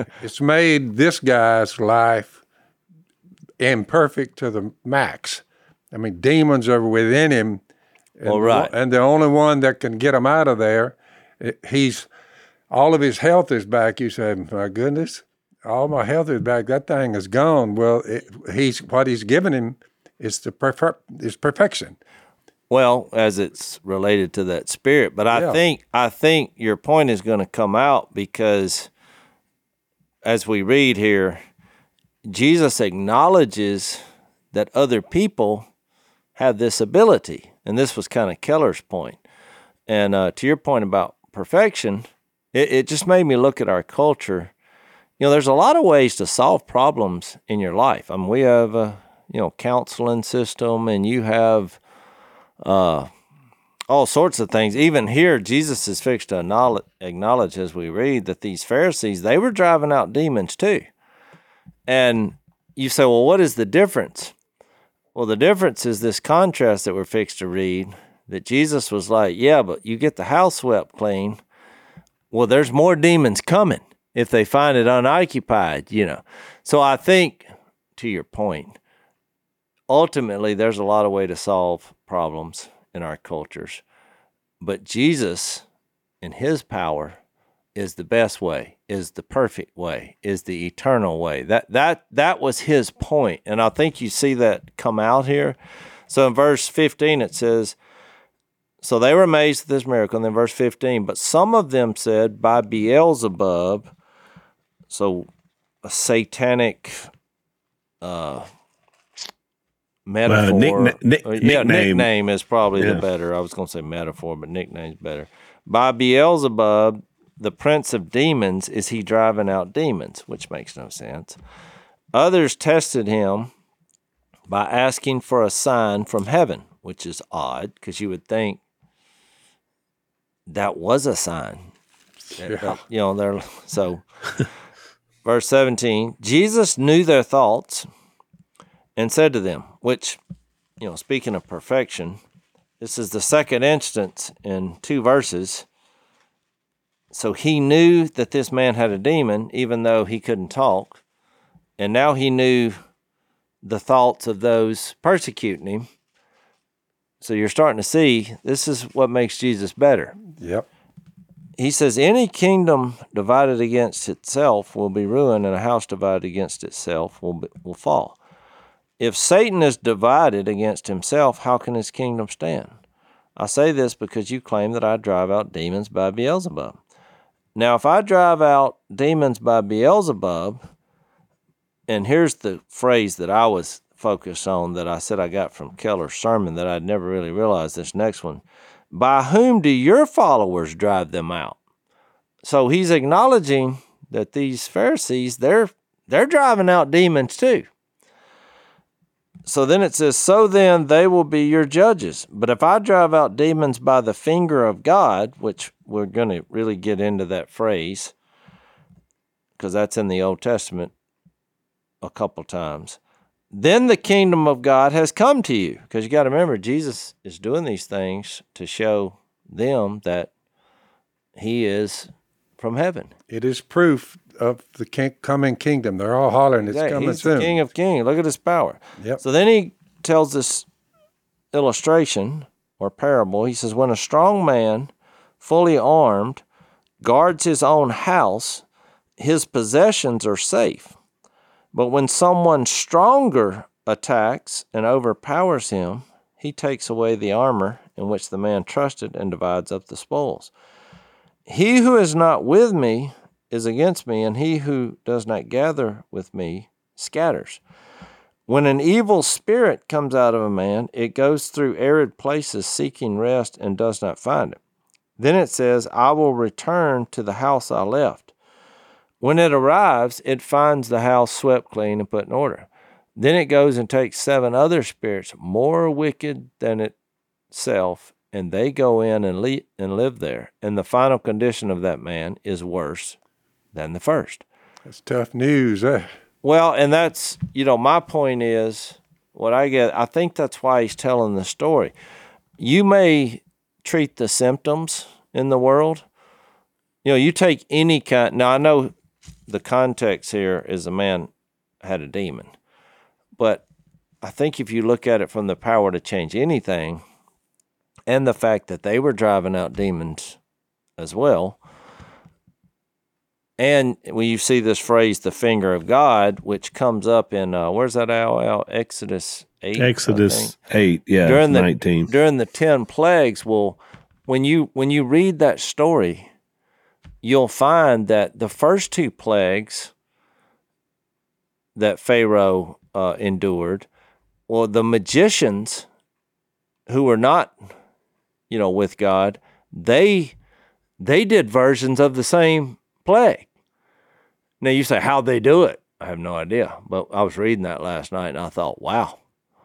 It's made this guy's life imperfect to the max. I mean, demons are within him. And, Well, right. And the only one that can get him out of there, he's all of his health is back. You say, my goodness, all my health is back. That thing is gone. Well, it, he's what he's given him is the perfer- is perfection. Well, as it's related to that spirit, but I Yeah. think I think your point is going to come out because as we read here, Jesus acknowledges that other people have this ability, and this was kind of Keller's point. And uh, to your point about perfection, it, it just made me look at our culture. You know, there's a lot of ways to solve problems in your life. I mean, we have a you know counseling system, and you have uh, all sorts of things. Even here, Jesus is fixed to acknowledge, acknowledge as we read that these Pharisees they were driving out demons too. And you say, well, what is the difference? Well, the difference is this contrast that we're fixed to read. That Jesus was like, yeah, but you get the house swept clean. Well, there's more demons coming if they find it unoccupied, you know. So I think, to your point, ultimately there's a lot of way to solve problems in our cultures. But jesus in his power is the best way is the perfect way is the eternal way. That that that was his point and i think you see that come out here. So in verse 15 it says so they were amazed at this miracle and then verse 15 but some of them said by beelzebub so a satanic uh metaphor. nickna- nick- Uh, yeah, nickname. nickname is probably Yeah. the better. I was going to say metaphor, but nickname's better. By Beelzebub, the prince of demons, is he driving out demons, which makes no sense. Others tested him by asking for a sign from heaven, which is odd because you would think that was a sign. That, you know, they're so. verse 17 Jesus knew their thoughts and said to them, which, you know, speaking of perfection, this is the second instance in two verses. So he knew that this man had a demon, even though he couldn't talk. And now he knew the thoughts of those persecuting him. So you're starting to see this is what makes Jesus better Yep. He says, Any kingdom divided against itself will be ruined, and a house divided against itself will, be, will fall. If Satan is divided against himself, how can his kingdom stand? I say this because you claim that I drive out demons by Beelzebub. Now, if I drive out demons by Beelzebub, and here's the phrase that I was focused on that I said I got from Keller's sermon that I'd never really realized this next one. By whom do your followers drive them out? So he's acknowledging that these Pharisees, they're they're driving out demons too. so then it says, So then they will be your judges. But if I drive out demons by the finger of God, which we're going to really get into that phrase, because that's in the Old Testament a couple times, then the kingdom of God has come to you. Because you got to remember, Jesus is doing these things to show them that he is from heaven. It is proof of the king, coming kingdom. They're all hollering, it's coming he's soon. the King of Kings. Look at his power. Yep. So then he tells this illustration or parable. He says, When a strong man, fully armed, guards his own house, his possessions are safe. But when someone stronger attacks and overpowers him, he takes away the armor in which the man trusted and divides up the spoils. He who is not with me is against me, and he who does not gather with me scatters. When an evil spirit comes out of a man, it goes through arid places seeking rest and does not find it. Then it says, I will return to the house I left. When it arrives, it finds the house swept clean and put in order. Then it goes and takes seven other spirits more wicked than itself, and they go in and, le- and live there. And the final condition of that man is worse than the first. That's tough news. eh? Well, and that's, you know, my point is what I get, I think that's why he's telling the story. You may treat the symptoms in the world. You know, you take any kind, now I know the context here is a man had a demon, but I think if you look at it from the power to change anything and the fact that they were driving out demons as well, and when you see this phrase, the finger of God, which comes up in, uh, where's that out? Exodus 8. Exodus eight, yeah, During the, nineteen. during the 10 plagues. Well, when you, when you read that story, you'll find that the first two plagues that Pharaoh uh, endured, well, the magicians who were not, you know, with God, they they did versions of the same plague. Now you say how'd they do it? I have no idea, but I was reading that last night and I thought, wow.